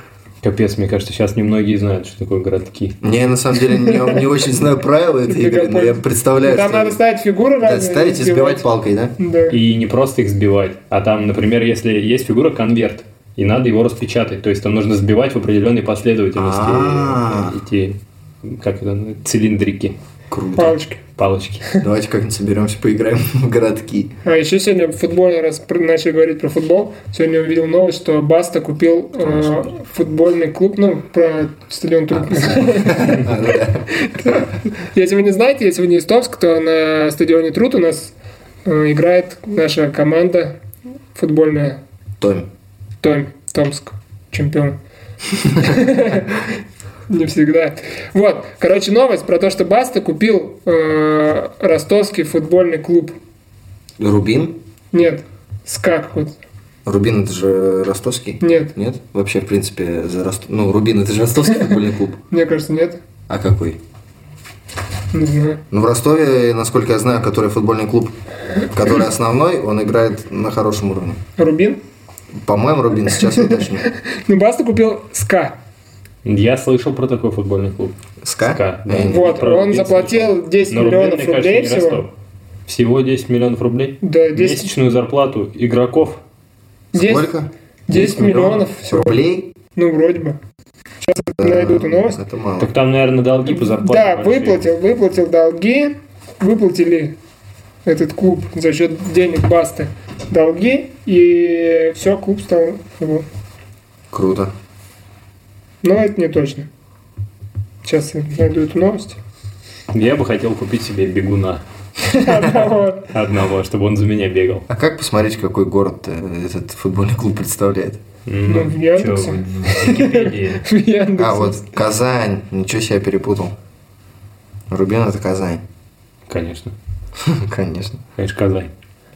Капец, мне кажется, сейчас немногие знают, что такое городки. Я на самом деле не, не очень знаю правила этой игры, но ну, я представляю, Там надо что ставить фигуры Да, разные, ставить и сбивать палкой, да? Да. И не просто их сбивать, а там, например, если есть фигура конверт, и надо его распечатать. То есть там нужно сбивать в определенной последовательности А. э, эти, как это, ну, цилиндрики, Круто. Палочки. палочки. Давайте как-нибудь соберемся, поиграем в городки. А еще сегодня в футболе, раз пр- начали говорить про футбол, сегодня увидел новость, что Баста купил э, футбольный клуб, ну, про А, стадион Туркмен. Если вы не знаете, если вы не из Томска, то на стадионе Труд у нас э, играет наша команда футбольная Томи. Том, Томск, чемпион. Не всегда. Вот, короче, новость про то, что Баста купил э, ростовский футбольный клуб. Рубин? Нет, СКА какой-то. Рубин это же ростовский? Нет, Нет? Вообще, в принципе, за Рост- Ну, Рубин это же ростовский футбольный клуб. мне кажется, нет. А какой? Не знаю. Ну, в Ростове, насколько я знаю, который футбольный клуб, который основной, он играет на хорошем уровне. Рубин? По-моему, Рубин, сейчас я уточню. Ну, Баста купил СКА. Я слышал про такой футбольный клуб. СКА? Э, СКА, да. Я не- Вот, Про он Рубин заплатил слышал. 10 Но Рубин, миллионов мне кажется, рублей не всего. Ростов. Всего 10 миллионов рублей? Да, 10. Месячную зарплату игроков 10, Сколько? 10 миллионов всего. Рублей? Ну, вроде бы. Э, Сейчас найду эту новость. Это мало. Так там, наверное, долги по зарплате. Да, большие. выплатил, выплатил долги, выплатили этот клуб за счет денег Басты долги, и все, клуб стал его. Круто. Но это не точно. Сейчас я найду эту новость. Я бы хотел купить себе бегуна Вот. одного, чтобы он за меня бегал. А как посмотреть, какой город э, этот футбольный клуб представляет? Ну, в Яндексе. чё вы, в Википедии. В Яндексе. А, вот Казань. Ничего себе, я перепутал. Рубин это Казань. Конечно. Конечно. Конечно, Казань.